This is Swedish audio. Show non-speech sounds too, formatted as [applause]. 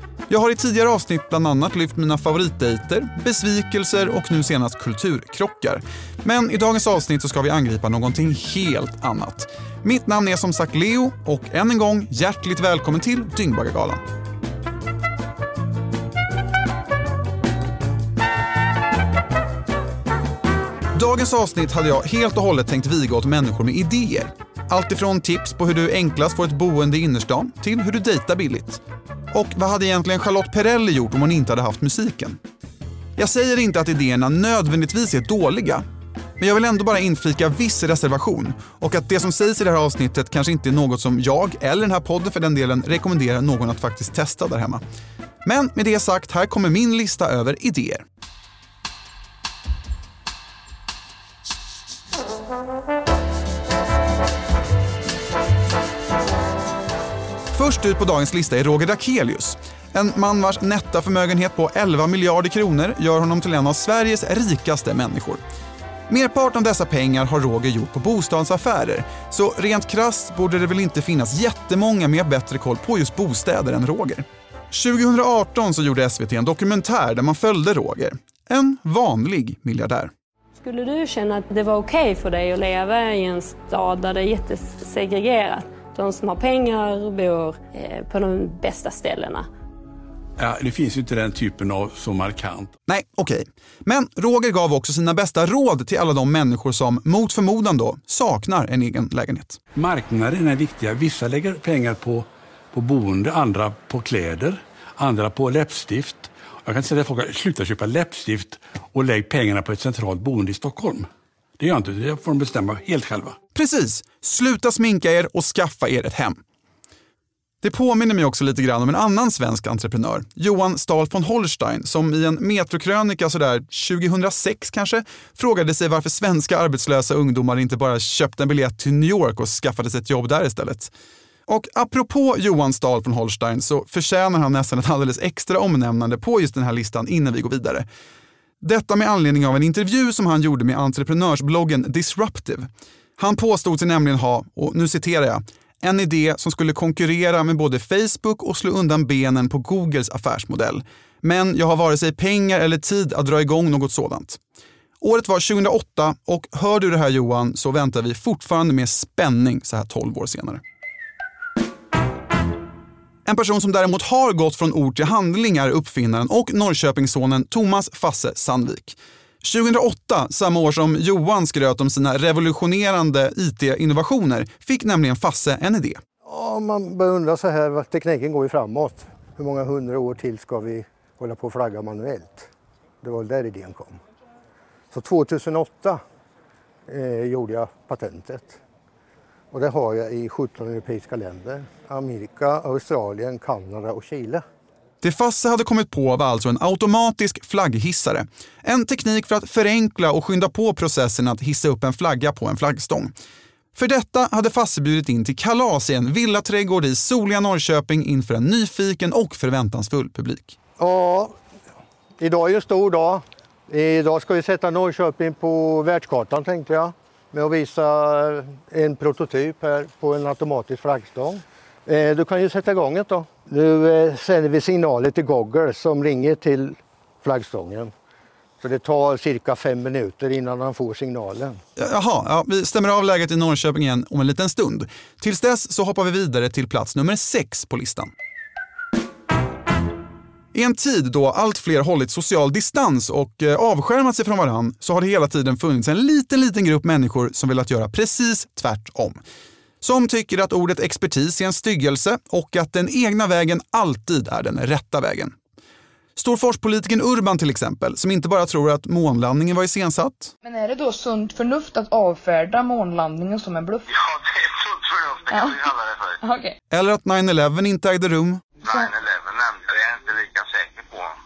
Jag har i tidigare avsnitt bland annat lyft mina favoritdejter, besvikelser och nu senast kulturkrockar. Men i dagens avsnitt så ska vi angripa någonting helt annat. Mitt namn är som sagt Leo och än en gång hjärtligt välkommen till Dyngbaggegalan. Dagens avsnitt hade jag helt och hållet tänkt viga åt människor med idéer. Alltifrån tips på hur du enklast får ett boende i innerstan till hur du dejtar billigt. Och vad hade egentligen Charlotte Perrelli gjort om hon inte hade haft musiken? Jag säger inte att idéerna nödvändigtvis är dåliga, men jag vill ändå bara inflika viss reservation och att det som sägs i det här avsnittet kanske inte är något som jag, eller den här podden för den delen, rekommenderar någon att faktiskt testa där hemma. Men med det sagt, här kommer min lista över idéer. Först ut på dagens lista är Roger Dakelius. En man vars nätta förmögenhet på 11 miljarder kronor gör honom till en av Sveriges rikaste människor. Merparten av dessa pengar har Roger gjort på bostadsaffärer, så rent krasst borde det väl inte finnas jättemånga med bättre koll på just bostäder än Roger. 2018 så gjorde SVT en dokumentär där man följde Roger. En vanlig miljardär. Skulle du känna att det var okej okay för dig att leva i en stad där det är jättesegregerat? De som har pengar bor eh, på de bästa ställena. Ja, det finns ju inte den typen av så markant. Nej, okej. Okay. Men Roger gav också sina bästa råd till alla de människor som, mot förmodan då, saknar en egen lägenhet. Marknaden är viktiga. Vissa lägger pengar på, på boende, andra på kläder, andra på läppstift. Jag kan säga till folk, sluta köpa läppstift och lägg pengarna på ett centralt boende i Stockholm. Det gör inte, det får de bestämma helt själva. Precis. Sluta sminka er och skaffa er ett hem. Det påminner mig också lite grann om en annan svensk entreprenör, Johan Stahl von Holstein, som i en metrokrönika sådär 2006 kanske frågade sig varför svenska arbetslösa ungdomar inte bara köpte en biljett till New York och skaffade sig ett jobb där istället. Och apropå Johan Stahl von Holstein så förtjänar han nästan ett alldeles extra omnämnande på just den här listan innan vi går vidare. Detta med anledning av en intervju som han gjorde med entreprenörsbloggen Disruptive. Han påstod sig nämligen ha, och nu citerar jag, en idé som skulle konkurrera med både Facebook och slå undan benen på Googles affärsmodell. Men jag har vare sig pengar eller tid att dra igång något sådant. Året var 2008 och hör du det här Johan så väntar vi fortfarande med spänning så här 12 år senare. En person som däremot har gått från ord till handling är uppfinnaren och Norrköpingssonen Thomas Fasse Sandvik. 2008, samma år som Johan skröt om sina revolutionerande IT-innovationer, fick nämligen Fasse en idé. Ja, man börjar undra så här, tekniken går ju framåt. Hur många hundra år till ska vi hålla på och flagga manuellt? Det var där idén kom. Så 2008 eh, gjorde jag patentet. Och det har jag i 17 europeiska länder. Amerika, Australien, Kanada och Chile. Det Fasse hade kommit på var alltså en automatisk flagghissare. En teknik för att förenkla och skynda på processen att hissa upp en flagga på en flaggstång. För detta hade Fasse bjudit in till kalas i en villaträdgård i soliga Norrköping inför en nyfiken och förväntansfull publik. Ja, idag är en stor dag. Idag ska vi sätta Norrköping på världskartan tänkte jag med att visa eh, en prototyp här på en automatisk flaggstång. Eh, du kan ju sätta igång det då. Nu eh, sänder vi signaler till Google som ringer till flaggstången. Så det tar cirka fem minuter innan han får signalen. Jaha, ja, vi stämmer av läget i Norrköping igen om en liten stund. Tills dess så hoppar vi vidare till plats nummer sex på listan. I en tid då allt fler hållit social distans och eh, avskärmat sig från varann så har det hela tiden funnits en liten, liten grupp människor som velat göra precis tvärtom. Som tycker att ordet expertis är en styggelse och att den egna vägen alltid är den rätta vägen. Storforspolitiken Urban till exempel, som inte bara tror att månlandningen var iscensatt. Men är det då sunt förnuft att avfärda månlandningen som en bluff? Ja, det är sunt förnuft, det kan vi kalla det för. [laughs] Okay. Eller att 9-11 inte ägde rum. 9-11 nämnde jag inte lika säker på.